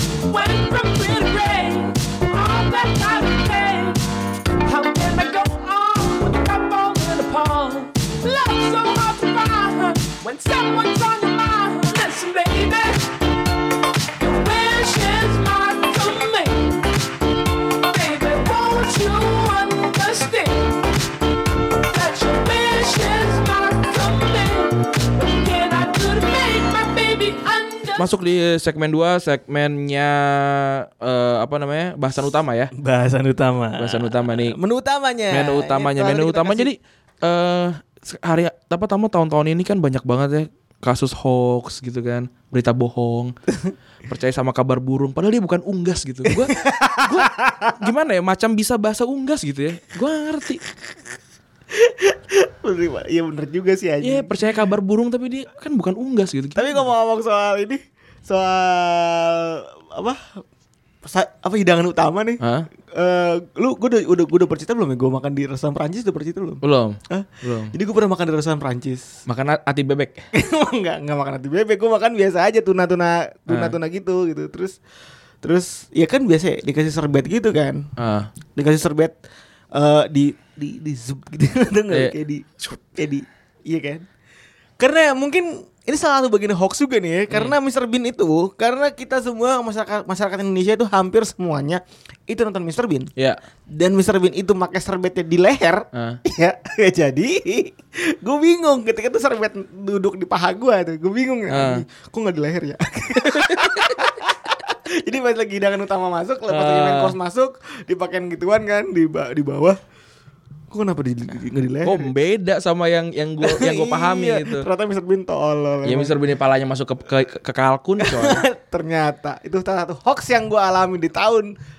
Went from clear to gray, all that I would pay. How can I go on with a cup all in a palm? Love so hard to find when someone's on your mind. Listen, baby, your wish is my command. Baby, won't you understand that your wish is my command? What can I do to make my baby understand? Masuk di segmen 2, segmennya eh, apa namanya? bahasan utama ya. Bahasan utama. Bahasan utama nih. Menu utamanya. Menu utamanya, Itu menu kita utama kasih- jadi eh hari apa tamu tahun-tahun ini kan banyak banget ya kasus hoax gitu kan, berita bohong, percaya sama kabar burung padahal dia bukan unggas gitu. Gua gua gimana ya macam bisa bahasa unggas gitu ya. Gua nggak ngerti. Bener, Pak. Iya bener juga sih aja. Iya percaya kabar burung tapi dia kan bukan unggas gitu. Tapi ngomong-ngomong soal ini, soal apa? Sa- apa hidangan utama nih? Hah? Eh, lu gue udah udah gue udah percita belum ya? Gue makan di restoran Prancis udah percita belum? belum. Hah? Belum. Jadi gue pernah makan di restoran Prancis. Makan a- ati bebek. enggak enggak makan hati bebek, gue makan biasa aja tuna tuna tuna tuna gitu gitu. Terus terus ya kan biasa ya, dikasih sorbet gitu kan. Ah, dikasih sorbet eh di di di zup gitu tuh Iya. nggak kayak di kayak di iya kan karena mungkin ini salah satu bagian hoax juga nih ya karena Mr Bean itu karena kita semua masyarakat masyarakat Indonesia itu hampir semuanya itu nonton Mr Bean ya. dan Mr Bean itu pakai sorbetnya di leher Ah. ya, ya jadi gue bingung ketika tuh sorbet duduk di paha gue tuh gue bingung Ah. ya kok nggak di leher ya jadi pas lagi hidangan utama masuk lepas lagi main Ah. course masuk dipakein gituan kan di ba- di bawah kok kenapa di, di, nggak di leher Oh, beda sama yang yang gua yang gua pahami Iya, itu. ternyata Mr. Bean tolol Ya emang. Mister Bini palanya masuk ke ke, ke kalkun coy. ternyata itu salah satu hoax yang gue alami di tahun